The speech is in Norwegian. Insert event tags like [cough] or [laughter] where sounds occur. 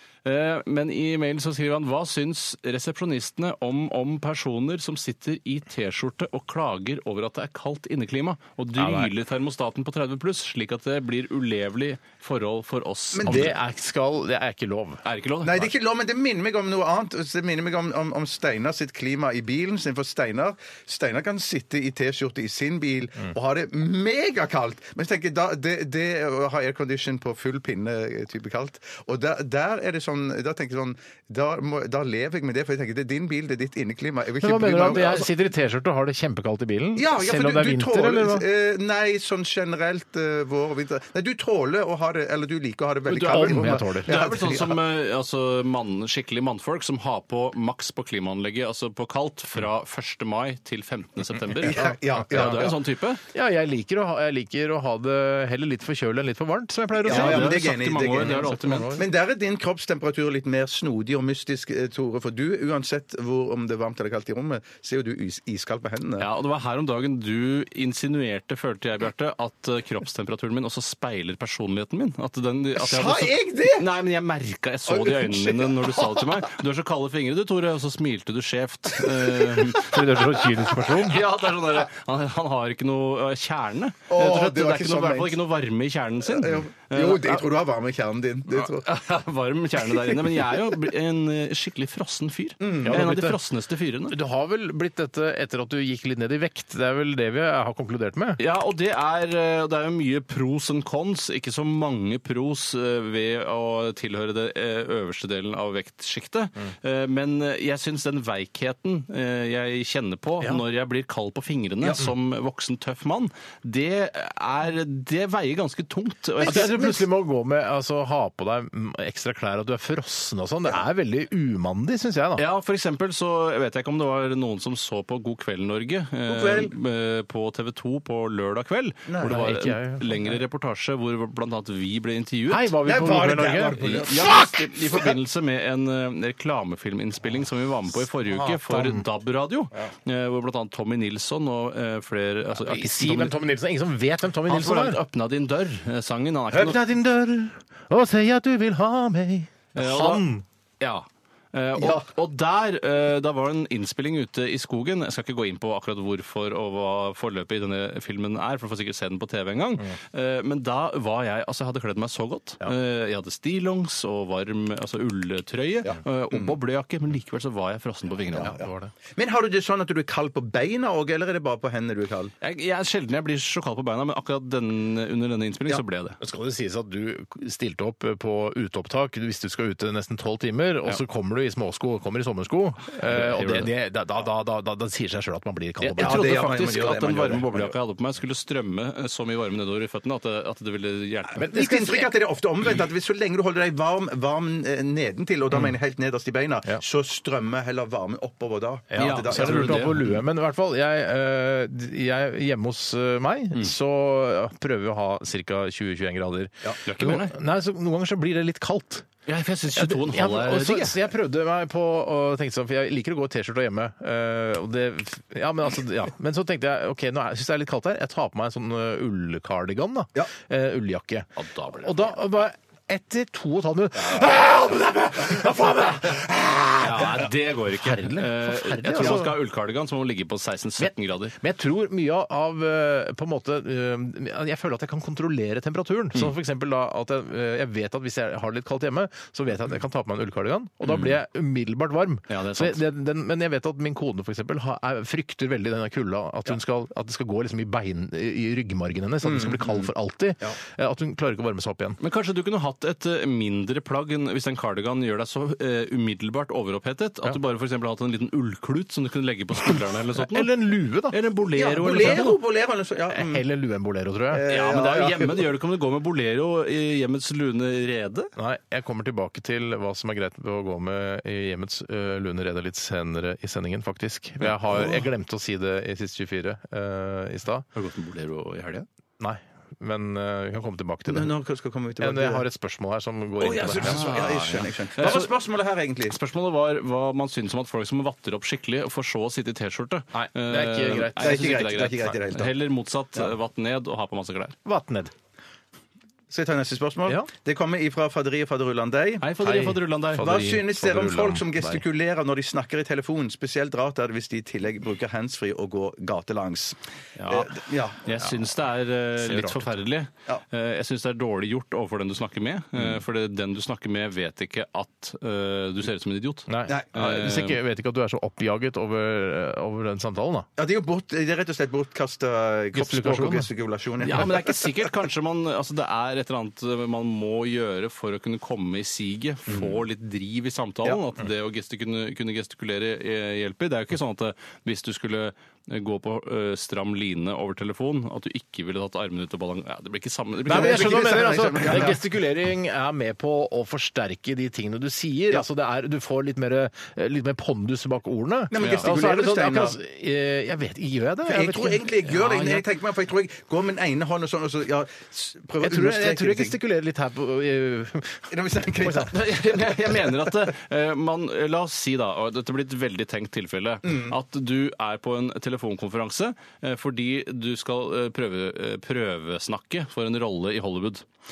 Eh, Men i mailen så skriver han Hva syns resepsjonistene om, om personer som sitter i T-skjorte og klager over at det er kaldt inneklima, og nei. dryler termostaten på 30 pluss, slik at det blir ulevelig forhold for oss Men Det andre? er, skal, det er ikke lov. Er det ikke lov? Nei, det er ikke lov, men det minner meg om noe annet. Det minner meg om, om, om Steinar sitt klima i bilen. sin, For Steinar Steinar kan sitte i T-skjorte i sin bil Mm. og ha det megakaldt. Men jeg tenker, da, det, det å ha aircondition på full pinne-type kaldt Og der, der er det sånn Da tenker jeg sånn da, må, da lever jeg med det, for jeg tenker det er din bil, det er ditt inneklima. Jeg vil Men hva ikke bry mener du? At meg om Altså, jeg sitter i T-skjorte og har det kjempekaldt i bilen? Altså- ja, selv ja, for om det er du- du vinter, tåler- eller hva? eh, nei, sånn generelt eh, vår og vinter. Nei, du tåler å ha det Eller du liker å ha det veldig du er kaldt. om jeg tåler. Det er vel sånn ja. som eh, altså, mann, skikkelig mannfolk som har på maks på klimaanlegget, altså på kaldt, fra 1. mai til 15. september. Ja, ja, ja, du er en sånn type. Ja, jeg liker, å ha, jeg liker å ha det heller litt for kjølig enn litt for varmt, som jeg pleier å si. Ja, ja, det har men du det er sagt i enig, det er mange år. enig. Det har du alltid ment. Men der er din kroppstemperatur litt mer snodig og mystisk, eh, Tore. For du, uansett hvor, om det er varmt eller kaldt i rommet, ser jo du is iskald på hendene. Ja, og Det var her om dagen du insinuerte, følte jeg, Bjarte, at eh, kroppstemperaturen min også speiler personligheten min. At den, at Sa hadde så- jeg det?! Nei, men jeg merka Jeg så det i øynene dine når du sa det til meg. Du har så kalde fingre, du, Tore, og så smilte du skjevt. Eh, [laughs] Fordi du er så kynisk person. ja, det er sånn der, han, han har ikke noe eh, kjerne. Åh, rett og slett. det det var er ikke ikke noe, sånn i hvert fall ikke noe varme i kjernen sin. Jo, jo det, jeg tror du har varme i kjernen din. Det tror. jeg. [laughs] Varm kjerne der inne. Men jeg er jo bl- en eh, skikkelig frossen Mm. fyr. Jeg det er en har av de blitt det. frosneste fyrene. Du har vel blitt dette etter at du gikk litt ned i vekt? Det er vel det vi har konkludert med? Ja, og det er, eh, det er jo mye pros and cons, ikke så mange pros eh, ved å tilhøre det eh, øverste delen av vektsjiktet. Mm. Eh, Men eh, jeg syns den veikheten eh, jeg kjenner på når jeg blir kald på fingrene som voksen tøff mann, det, er, det veier ganske tungt. Og At jeg, du plutselig må gå med, altså ha på deg mm, ekstra klær, at du er frossen og sånn, det er veldig umandig, syns jeg, da. Ja, for eksempel så jeg vet jeg ikke om det var noen som så på God kveld Norge eh, på TV 2 på lørdag kveld. hvor det Nei, var ikke jeg. en lengre reportasje hvor blant annet vi ble intervjuet. Hei, var vi Nei, på var det Nordmenn der, var det på Norge? Ja, i, I forbindelse med en eh, reklamefilminnspilling som vi var med på i forrige uke for DAB-radio, eh, hvor bl.a. Tommy Nilsson og eh, flere altså, Si hvem Tommy Nilsen er. Ingen som vet hvem Tommy Han som Nilsen lagde er. 'Åpna din dør'-sangen. Han er ikke Åpna noe din dør og si at du vil ha meg. Ja, da- Han! Ja. Eh, og, og der eh, da var det en innspilling ute i skogen. Jeg skal ikke gå inn på akkurat hvorfor og hva forløpet i denne filmen er, for du får sikkert se den på TV en gang. Eh, men da var jeg Altså, jeg hadde kledd meg så godt. Eh, jeg hadde stillongs og varm altså ulltrøye eh, Mm. og boblejakke, men likevel så var jeg frossen på fingrene. Ja, det var det. Men har du det sånn at du er kald på beina òg, eller er det bare på hendene du er kald? Jeg, jeg er sjelden jeg blir så kald på beina, men akkurat den, under denne innspillingen så ble jeg det. Skal det sies at du stilte opp på uteopptak hvis du skal ute nesten tolv timer, og så kommer du i småsko og kommer i sommersko, eh, og det, det, da, da, da, da, da, sier seg sjøl at man blir Jeg, kald jeg på beina. det trodde gjør man, man faktisk gjør det, at den man gjør varme det. boblejakka jeg hadde på meg, skulle strømme eh, så mye varme nedover i føttene at det, at det ville hjelpe. meg. Mitt inntrykk er at det er ofte omvendt. at hvis Så lenge du holder deg varm, varm eh, nedentil, og da mener jeg helt nederst i beina, så strømmer heller varme oppover da. Ja, At det da- så jeg Så jeg tror lurte det. på lue, men i hvert fall jeg, eh, jeg, Hjemme hos eh, meg Mm. så prøver vi å ha ca. 20-21 grader. Du er ikke mer, nei. Nei, så Noen ganger så blir det litt kaldt. Ja, altså, for jeg syns Ja, det- 22,5 ja, er og så- digg. så Jeg prøvde meg på å tenke sånn, for jeg liker å gå i T-skjorte hjemme. eh, Og det, ja, men, altså, ja. men så tenkte jeg ok, nå er- syns jeg det er litt kaldt her. Jeg tar på meg en sånn eh, ullkardigan. da, Ja. Eh, Ulljakke. Ja, da blir det- Og da var etter to og et halvt minutt «Ah, hold meg! Hva faen er det?» Ja, nei, det går ikke. Forferdelig. Eh, Jeg Forferdelig, tror altså. man skal ha ullkardigan, så må man ligge på 16-17 grader. Men jeg tror mye av eh, på en måte, eh, Jeg føler at jeg kan kontrollere temperaturen. Så for eksempel da, at jeg, eh, jeg vet at hvis jeg har det litt kaldt hjemme, så vet jeg at jeg kan ta på meg en ullkardigan, og da blir jeg umiddelbart varm. Ja, det er Så jeg- sant. den, den, men jeg vet at min kone for eksempel, har, er, frykter veldig denne kulda. At, hun skal, at det skal gå liksom i, bein, i ryggmargen hennes. At hun skal bli kald for alltid. Eh, At hun klarer ikke å varme seg opp igjen. Men kanskje du kunne hatt et eh, mindre plagg enn- hvis en kardigan gjør deg så eh, umiddelbart overopphetet at du bare for eksempel hadde en liten ullklut som du kunne legge på skuldrene eller noe sånt. Eller en lue, da. Eller en bolero. Ja, eller noe bolero, sånt. bolero, eller så, ja. mm. Eller lue enn bolero, tror jeg. Ja, men det er jo hjemme. Det gjør det ikke om du går med bolero i hjemmets lune rede. Nei, jeg kommer tilbake til hva som er greit å gå med i hjemmets uh, lune rede litt senere i sendingen, faktisk. For Jeg, har, jeg glemte å si det i siste 24 eh, i stad. Har du gått med bolero i helga? Nei, men eh, vi kan komme tilbake til Nå, det. nå skal skal komme vi Men tilbake jeg har et spørsmål her som går Å, inn ja, på så- det. så- ja, jeg skjønner, jeg skjønner. Hva var spørsmålet her, egentlig? Spørsmålet var hva man syns om at folk som vatter opp skikkelig, får så å sitte i T-skjorte. Nei, det er Eh, ikke nei, greit. jeg Det er ikke synes greit, det er ikke greit i det hele tatt. Heller motsatt. Vatt ned og ha på masse klær. Vatt ned. Skal jeg ta neste spørsmål? Ja. Det kommer ifra Faderi og Faderullan Dei. Hei, Fadri, Hei. Faderullan der. Hva Faderi, synes dere om Faderullan folk som Dei? gestikulerer når de snakker i telefonen? Spesielt rart er det hvis de i tillegg bruker handsfree og går gatelangs. Ja. Eh, ja. Jeg syns det er eh, Ser litt rart ut. forferdelig. Ja. Eh, jeg syns det er dårlig gjort overfor den du snakker med. Mm. eh, for det, den du snakker med, vet ikke at eh, du ser ut som en idiot. Nei. Nei. Hvis ikke, jeg vet ikke at du er så oppjaget over, over den samtalen, da. ja, det er jo bort, det er rett og slett bortkasta kroppsspråk og gestikulasjon. [laughs] Ja, men det er ikke sikkert. Kanskje man Altså, det er et eller annet eh, man må gjøre for å kunne komme i siget. Mm. Få litt driv i samtalen. Ja. At det å gesti- kunne, kunne gestikulere eh, hjelper. Det er jo ikke sånn at eh, hvis du skulle eh, gå på eh, stram line over telefon, at du ikke ville tatt armene ut og ballen... Ja, det blir ikke samme det blir Nei, ikke men jeg samme- skjønner hva du mener. Jeg skjønner, jeg Altså, skjønner. gestikulering er med på å forsterke de tingene du sier. Altså, det er, du får litt mer, eh, litt mer pondus bak ordene. Nei, men Ja. Og så er det gestikulerer du, sånn, Steinar? akkurat- eh, Jeg vet ikke, gjør jeg det? Jeg, vet tror ikke. egentlig jeg gjør det. Ja, når jeg- Jeg tenker meg, for jeg tror jeg går med den ene hånden og sånn, og så ja, s- prøver Jeg å tror jeg, jeg, understreke tror jeg ting. gestikulerer litt her på sånn. eh, Når vi snakker i Nei, [laughs] jeg, jeg mener at eh, man La oss si, da, og dette blir et veldig tenkt tilfelle, at du er på en telefonkonferanse eh, fordi du skal eh, prøve, eh, prøvesnakke for en rolle i Hollywood.